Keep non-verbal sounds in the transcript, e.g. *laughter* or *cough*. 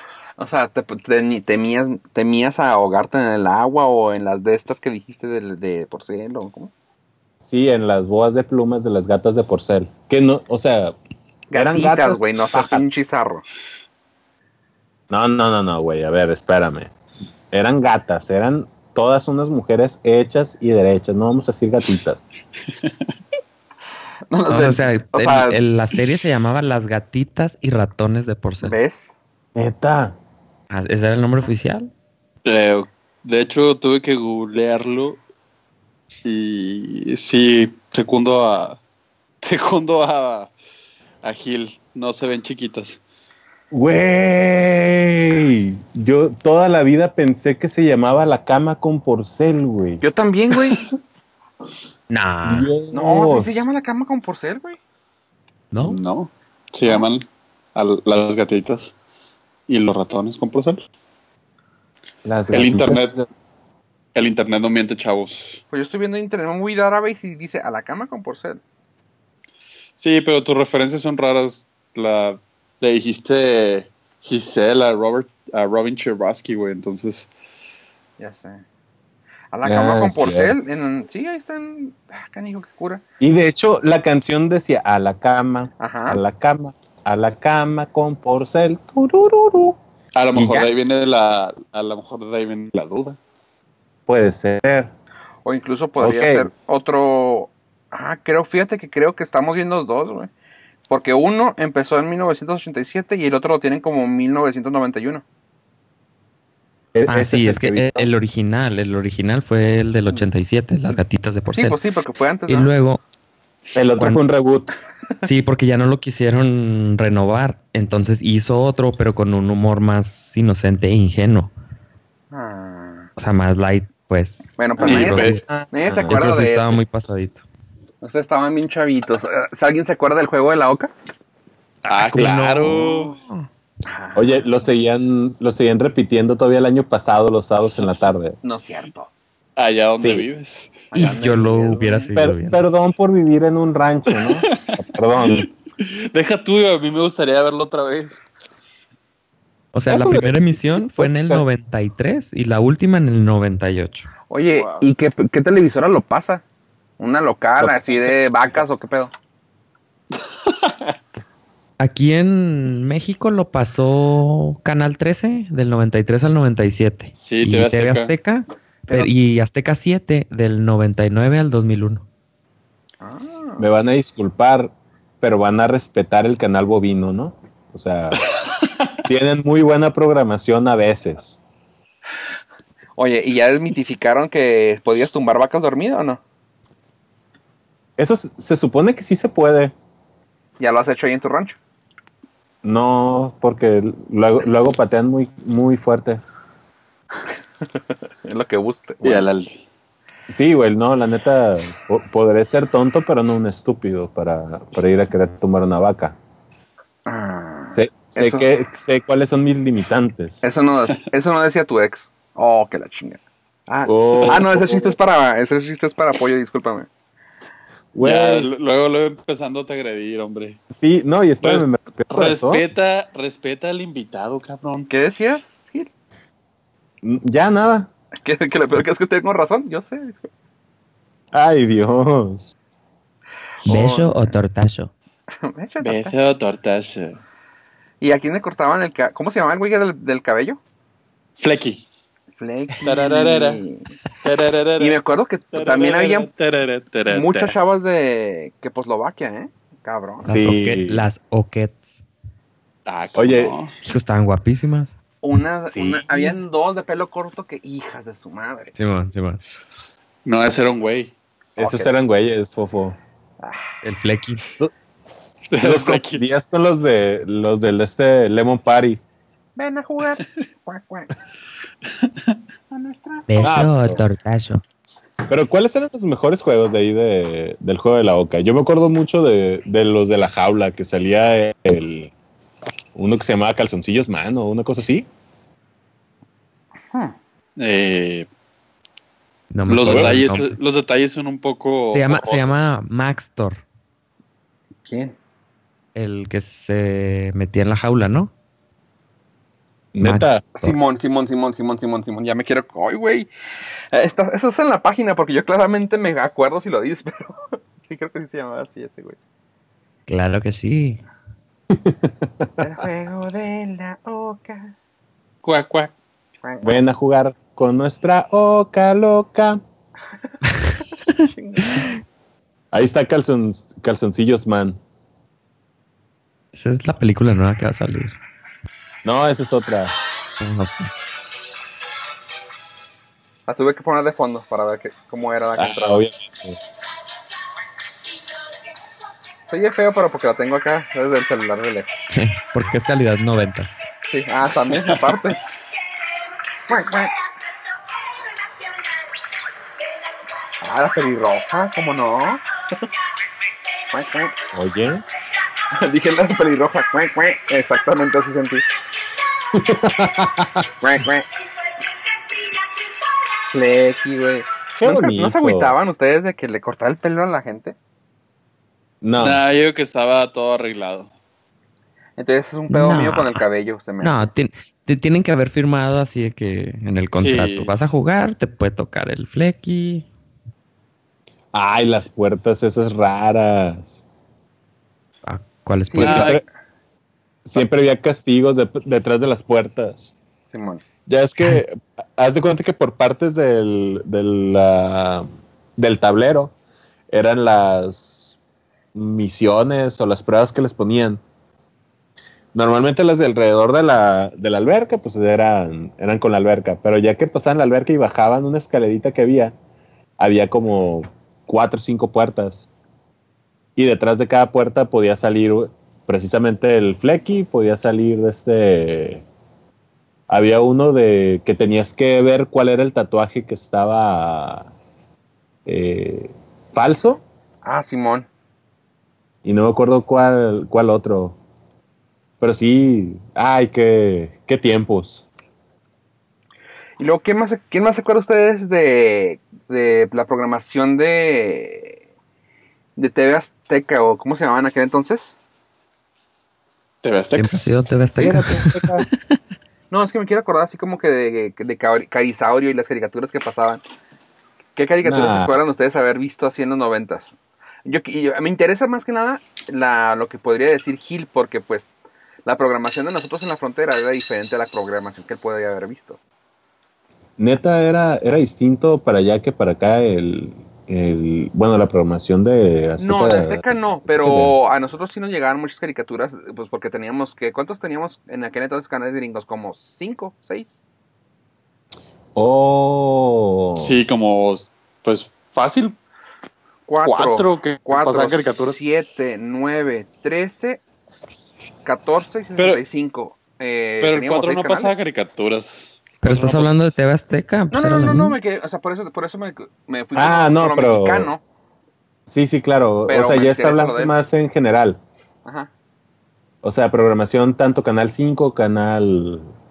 O sea, te, te- ni- temías, temías ahogarte en el agua o en las de estas que dijiste de, de porcel o cómo. Sí, en las boas de plumas de las gatas de porcel. Que no, o sea, Eran Gatitas, gatas. güey, no seas Ajá. pinche zarro. *laughs* No, no, no, no, güey, a ver, espérame. Eran gatas, eran todas unas mujeres hechas y derechas, no vamos a decir gatitas. No, No, de- o sea, o el- sea- el- la serie se llamaba Las gatitas y ratones de porcel. ¿Ves? Neta. Ah, ¿Ese era el nombre oficial? Eh, de hecho, tuve que googlearlo y sí, secundo a. *laughs* Secundo a. A Gil. No se ven chiquitas. Güey, yo toda la vida pensé que se llamaba la cama con porcel, güey. Yo también, güey. Nah. Dios. No, sí se llama la cama con porcel, güey. ¿No? No. Se llaman a las gatitas y los ratones con porcel. Las El gatitas- internet. El internet no miente, chavos. Pues yo estoy viendo en internet un video árabe y sí dice a la cama con porcel. Sí, pero tus referencias son raras. La, le dijiste Gisela, Robert, a Robin Cherbatsky, güey. Entonces, Ya sé. A la Ya, cama con sí. porcel. En, sí, ahí están. Ah, canijo, qué cura. Y de hecho, la canción decía a la cama, Ajá. a la cama, a la cama con porcel. Turururu. a lo ¿Y mejor ya? de ahí viene la, a lo mejor de ahí viene la duda. Puede ser. O incluso podría Ok. ser otro. Ah, creo, fíjate que creo que estamos viendo los dos, güey. Porque uno empezó en 1987 y el otro lo tienen como 1991. E- Ah, ese sí, es el que vi. el, el original, el original fue el del 87, Las gatitas de Sí, porcel. pues sí, porque fue antes. y ¿no? luego, el otro fue un reboot. sí, porque ya no lo quisieron renovar, entonces hizo otro, pero con un humor más inocente e ingenuo, Ah. o sea, más light, pues. Bueno, pero Sí, nadie, pues. se, nadie se Ah, Yo creo acuerda que sí de estaba eso. muy pasadito. O sea, estaban bien chavitos. Eh, ¿si ¿Alguien se acuerda del juego de la oca? Ah, ¿cómo claro. no? Oye, lo seguían, lo seguían repitiendo todavía el año pasado, los sábados en la tarde. No es cierto. Allá donde Sí. vives. Y Ay, yo lo Dios, hubiera güey. seguido Per- viendo. perdón por vivir en un rancho, ¿no? Perdón. Deja tú, a mí me gustaría verlo otra vez. O Ah, sea, la Eso me- primera emisión fue en el 93 y la última en el 98. Oye, Wow. ¿y qué, qué televisora lo pasa? ¿Una local así de vacas o qué pedo? Aquí en México lo pasó Canal 13 del 93 al 97. Sí, y TV Azteca. TV Azteca Pero- per- y Azteca 7 del 99 al 2001. Ah. Me van a disculpar, pero van a respetar el canal bovino, ¿no? O sea, tienen muy buena programación a veces. Oye, ¿y ya desmitificaron que podías tumbar vacas dormido o no? Eso se, se supone que sí se puede. ¿Ya lo has hecho ahí en tu rancho? No, porque luego, luego patean muy, muy fuerte. Es lo que guste. Y Bueno, al, al- Sí, güey, no, la neta, po- podré ser tonto, pero no un estúpido para, para ir a querer tomar una vaca. Ah, Sé, sé, Eso. que, sé cuáles son mis limitantes. eso, no, eso no decía tu ex. Oh, que la chinga. Ah, Oh. ah, no, ese chiste es para, ese chiste es para apoyo, discúlpame. Güey, ya, l- luego, luego empezando a te agredir, hombre. sí, no, y espérame, me arrepiento de eso. Respeta, respeta al invitado, cabrón. ¿Qué decías, Gil? Ya nada. Que, que lo peor que es que tengo razón, yo sé. discul- Ay, Dios. Oh. ¿Beso o tortazo? Me echa la cara. Beso, tortazo. ¿Y a quién le cortaban el cabello? ¿Cómo se llamaba el güey del, del cabello? Flecky. Flake. Tarararara. Y me acuerdo que también había muchas chavas de que Poslovaquia, ¿eh? Cabrón. Las, Sí. oque- las oquets. Ah, Oye. Oye. Hijo, estaban guapísimas. Una, Sí. una- habían dos de pelo corto que hijas de su madre. Simón, Simón. No, ese era un güey. Esos Ok. eran güeyes, fofo. El flequi. Yo Los confundías con los de los del este Lemon Party. Ven a *laughs* jugar. Cuac, cuac. A nuestra. Beso Ah, o tortazo. Pero ¿cuáles eran los mejores juegos de ahí de- del juego de la Oca? Yo me acuerdo mucho de, de los de la jaula, que salía el uno que se llamaba Calzoncillos Mano, una cosa así. Hmm. Eh, No me los, acuerdo del detalles, eh, nombre. los detalles son un poco. Se llama, se borrosos. llama Maxtor, ¿Quién? el que se metía en la jaula, ¿no? Neta. Simón, Simón, Simón, Simón, Simón, Simón. Ya me quiero. ¡Ay, güey! Eh, está- Eso es en la página porque yo claramente me acuerdo si lo dices, *laughs* pero sí creo que sí se llamaba así ese güey. Claro que sí. El juego de la oca. Cuac, cuac. Cuac, cuac. Ven a jugar con nuestra Oca loca. Ahí está calzon, Calzoncillos Man. Esa es la película nueva que va a salir. No, esa es otra. Ah, ok. La tuve que poner de fondo para ver que- cómo era la que Ah, entraba. obviamente. Se oye feo, pero porque la tengo acá desde el celular de lejos. *laughs* Porque es calidad noventas. Sí, ah, también, aparte. Cuac, cuac. Ah, la pelirroja, ¿cómo no? Cuac, cuac. Oye. *laughs* Dije la pelirroja, cuac, cuac. Exactamente así sentí. Cuac, cuac. Flecky, güey. Qué ¿Nunca- ¿No bonito. se agüitaban ustedes de que le cortaba el pelo a la gente? No. Nah, yo creo que estaba todo arreglado. Entonces es un pedo No. mío con el cabello, se me hace. No, ti- te tienen que haber firmado así de que en el contrato. Sí. Vas a jugar, te puede tocar el flequi. Ay, las puertas esas raras. Ah, ¿Cuáles Sí. puertas? Nah, Siempre, siempre había castigos de- detrás de las puertas. Simón. Ya es que, haz de cuenta que por partes del, del, ah, del tablero eran las misiones o las pruebas que les ponían. Normalmente las de alrededor de la, de la alberca, pues eran, eran con la alberca, pero ya que pasaban la alberca y bajaban una escalerita que había, había como cuatro o cinco puertas. Y detrás de cada puerta podía salir precisamente el flequi, podía salir de este había uno de que tenías que ver cuál era el tatuaje que estaba eh, falso Ah, Simón. y no me acuerdo cuál cuál otro pero sí ay qué qué tiempos Y luego, ¿quién más, quién más se acuerda ustedes de, de la programación de, de TV Azteca o cómo se llamaban aquel entonces? Te ves Siempre ha sido TV Azteca. pues, No, es que me quiero acordar así como que de, de Cari- Carisaurio y las caricaturas que pasaban. ¿Qué caricaturas Nah. se acuerdan ustedes haber visto así en los noventas? Yo, qui- yo- me interesa más que nada la, lo que podría decir Gil, porque pues la programación de nosotros en la frontera era diferente a la programación que él podría haber visto. neta era era distinto para allá que para acá el, el- bueno la programación de Azteca- No, de Azteca no, pero a nosotros sí nos llegaban muchas caricaturas, pues porque teníamos que, ¿cuántos teníamos en aquel entonces canales gringos? ¿Como cinco, seis? oh Sí, como, pues fácil. Cuatro, cuatro, Cuatro, que pasaban caricaturas. siete, nueve, trece, catorce y Pero- sesenta y cinco. Eh, Pero el teníamos cuatro seis no canales. pasaba caricaturas. Pero estás Pues No, hablando de TV Azteca. No, pues no, era lo no, no, no, mismo. me quedé, o sea, por eso, por eso me, me fui Ah, con- no, con lo pero- mexicano. sí sí claro Pero o sea me ya interesa está lo hablando de él. más en general Ajá. O sea, programación tanto Canal 5, Canal.